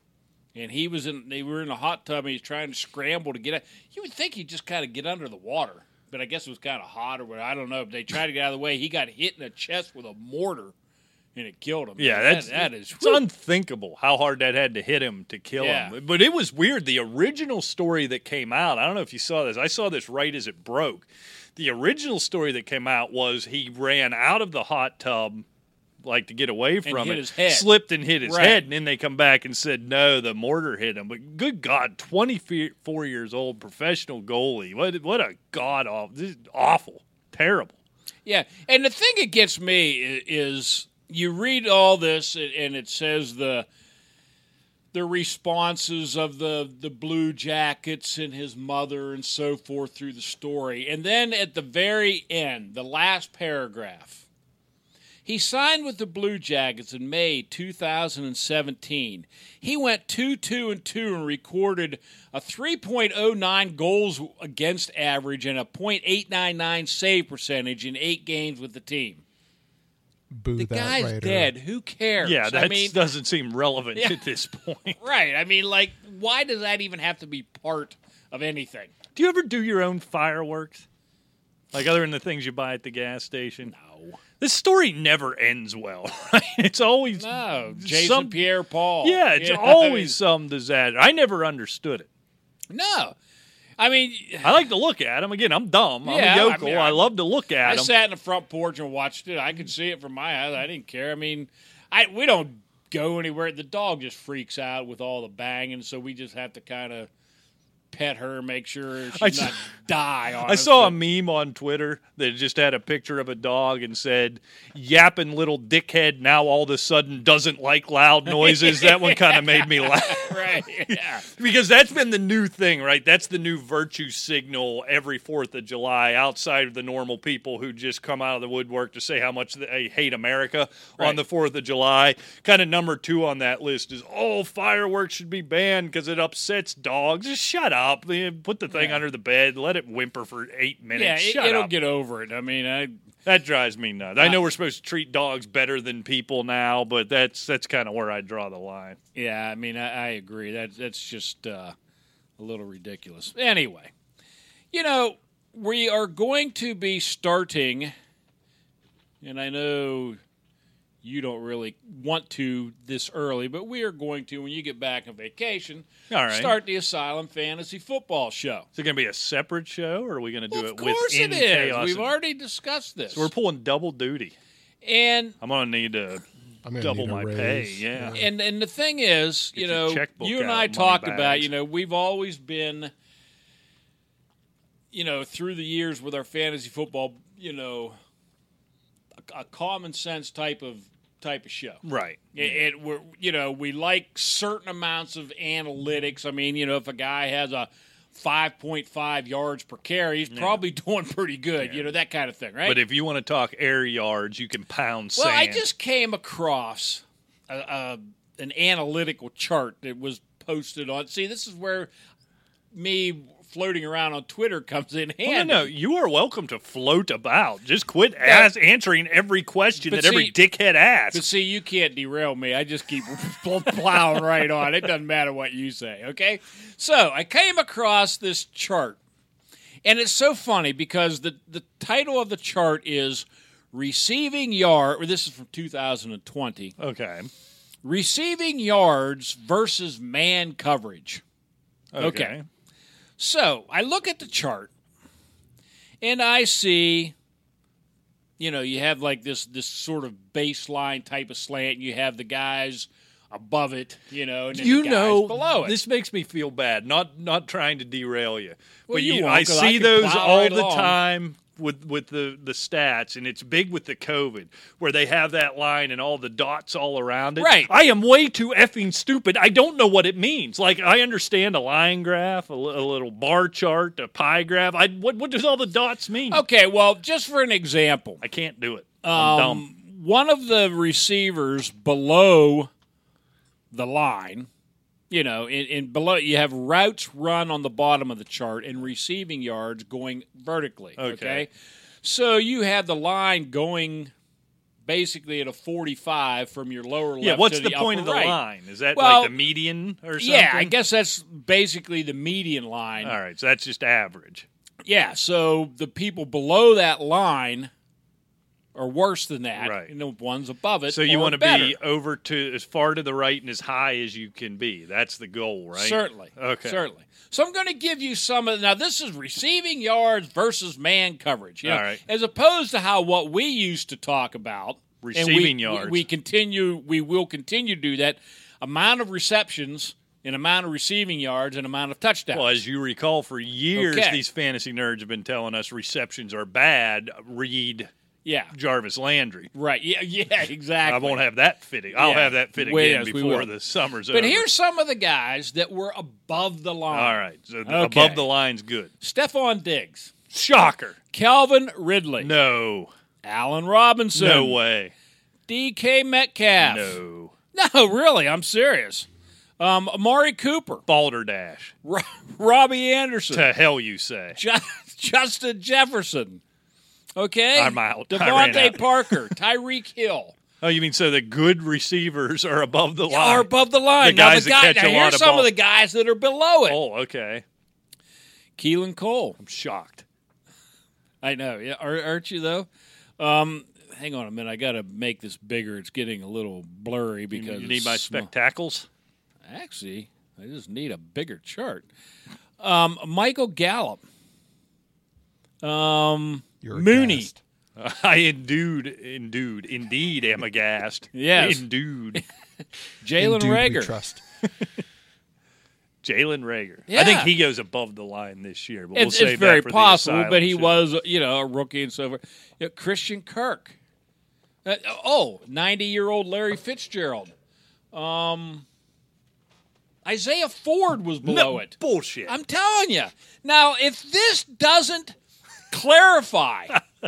And he was in. They were in a hot tub. and He's trying to scramble to get out. You would think he'd just kind of get under the water, but I guess it was kind of hot or what. I don't know. But they tried to get out of the way. He got hit in the chest with a mortar, and it killed him. Yeah, That- that's that is. It's unthinkable how hard that had to hit him to kill Yeah. him. But it was weird. The original story that came out. I don't know if you saw this. I saw this right as it broke. The original story that came out was he ran out of the hot tub. Like to get away from hit it, his head. slipped and hit his Right. head, and then they come back and said no, the mortar hit him. But good God, twenty four years old professional goalie, what what a god awful, this is awful, terrible. Yeah, and the thing that gets me i- is you read all this, and- and it says the the responses of the the blue jackets and his mother and so forth through the story, and then at the very end, the last paragraph. He signed with the Blue Jackets in May 2017. He went 2 2 and 2 and recorded a 3.09 goals against average and a .899 save percentage in eight games with the team. Boo The that guy's writer. dead. Who cares? Yeah, that I mean, doesn't seem relevant Yeah. at this point. right. I mean, like, why does that even have to be part of anything? Do you ever do your own fireworks? Like other than the things you buy at the gas station? No. This story never ends well. Right? It's always No, Oh, Jason Some- Pierre Paul. Yeah, it's always some disaster. I never understood it. no. I mean, I like to look at them. Again, I'm dumb. Yeah, I I'm a yokel. I, mean, I- love to look at I them. sat in the front porch and watched it. I could see it from my house. I didn't care. I mean, I we don't go anywhere. The dog just freaks out with all the banging, so we just have to kind of pet her, make sure she I not s- die. On I saw a meme on Twitter that just had a picture of a dog and said, yapping little dickhead now all of a sudden doesn't like loud noises. that one kind of made me laugh. right. Yeah. Because that's been the new thing, right? That's the new virtue signal every 4th of July outside of the normal people who just come out of the woodwork to say how much they hate America on Right. the 4th of July. Kind of number two on that list is, oh, fireworks should be banned because it upsets dogs. Just shut up. Put the thing under the bed. Let it whimper for eight Yeah, minutes. it, shut it'll up. get over it. I mean, I that drives me nuts. I know we're supposed to treat dogs better than people now, but that's, that's kind of where I draw the line. yeah, I mean, I, I agree. That that's just uh, a little ridiculous. Anyway, you know, we are going to be starting, and I know you don't really want to this early, but we are going to when you get back on vacation. All right. start the Asylum Fantasy Football Show. Is it going to be a separate show, or are we going to do of it course within it is. chaos? We've and- already discussed this, so we're pulling double duty. and I'm going to need to I'm gonna double need a my raise. pay. Yeah. and and the thing is, you your know, checkbook you and out, I money talked bags. about, you know, we've always been, you know, through the years with our fantasy football, you know, a, a common sense type of type of show. Right. It, it we're, you know we like certain amounts of analytics. I mean, you know, if a guy has a 5.5 yards per carry, he's probably doing pretty good. You know that kind of thing, right? But if you want to talk air yards, you can pound Well, I sand. just came across a, a, an analytical chart that was posted on. See, this is where me floating around on Twitter comes in Oh, No, no, handy. no, you are welcome to float about. Just quit ask, answering every question But that every see- dickhead asks. But see, you can't derail me. I just keep pl- plowing right on. It doesn't matter what you say, okay? So I came across this chart, and it's so funny because the, the title of the chart is Receiving Yard, or this is from 2020. okay. receiving yards versus man coverage. okay. Okay. So I look at the chart and I see, you know, you have like this this sort of baseline type of slant. And you have the guys above it, you know, and then You the guys know, below it. this makes me feel bad. Not not trying to derail you, but you you, won't, I 'cause I see can those plow all right the along. time with with the the stats, and it's big with the COVID where they have that line and all the dots all around it. Right. I am way too effing stupid. I don't know what it means. Like I understand a line graph, a, li- a little bar chart, a pie graph. I what what does all the dots mean? okay, well, just for an example, I can't do it. Um, I'm dumb. one of the receivers below the line, you know, in, in below you have routes run on the bottom of the chart and receiving yards going vertically. Okay. Okay. So you have the line going basically at a 45 from your lower left. Yeah, what's to the, point of upper the right. line? Is that Well, like the median or something? Yeah, I guess that's basically the median line. All right, so that's just average. Yeah, so the people below that line are worse than that, Right. and the ones above it. So you want to be over to as far to the right and as high as you can be. That's the goal, right? Certainly. Okay. Certainly. So I'm going to give you some of now. This is receiving yards versus man coverage. You know, All right. As opposed to how what we used to talk about and we- Receiving we- yards. We, continue. We will continue to do that. Amount of receptions and amount of receiving yards and amount of touchdowns. Well, as you recall, for years Okay. these fantasy nerds have been telling us receptions are bad. Read Yeah. Jarvis Landry. Right. Yeah. Yeah. Exactly. I won't have that fitting. I'll Yeah. have that fitting Wait, in yes, we before will. the summer's over. But here's some of the guys that were above the line. all right. So th- Okay. above the line's good. Stephon Diggs, Shocker. Calvin Ridley, No. Allen Robinson, no way. DK Metcalf. No. No, really, I'm serious. Um, Amari Cooper, Balderdash. Ro- Robbie Anderson, To hell you say. Ju- Justin Jefferson. Okay, I'm out. I ran out. Devontae Parker, Tyreek Hill Oh, you mean so the good receivers are above the line? are above the line. Uh, The now, guys the that guy, catch now a here's lot of some balls. of the guys that are below it. oh, okay. Keelan Cole. I'm shocked. I know. Yeah, are, aren't you though? Um, hang on a minute. I got to make this bigger. It's getting a little blurry because You need it's my small. spectacles? Actually, I just need a bigger chart. Um, Michael Gallup. Um, You're Mooney. aghast. I endued, endued, indeed am aghast. Yes. Endued. Jalen Indeed we Rager. Trust. Jalen Rager. I Yeah. think he goes above the line this year, but we'll It's, save it's that very for the possible, asylum but he show. was, you know, a rookie and so forth. Yeah, Christian Kirk. Uh, oh, 90 year old Larry Fitzgerald. Um, Isaiah Ford was below no, it. Bullshit. I'm telling you. Now, if this doesn't clarify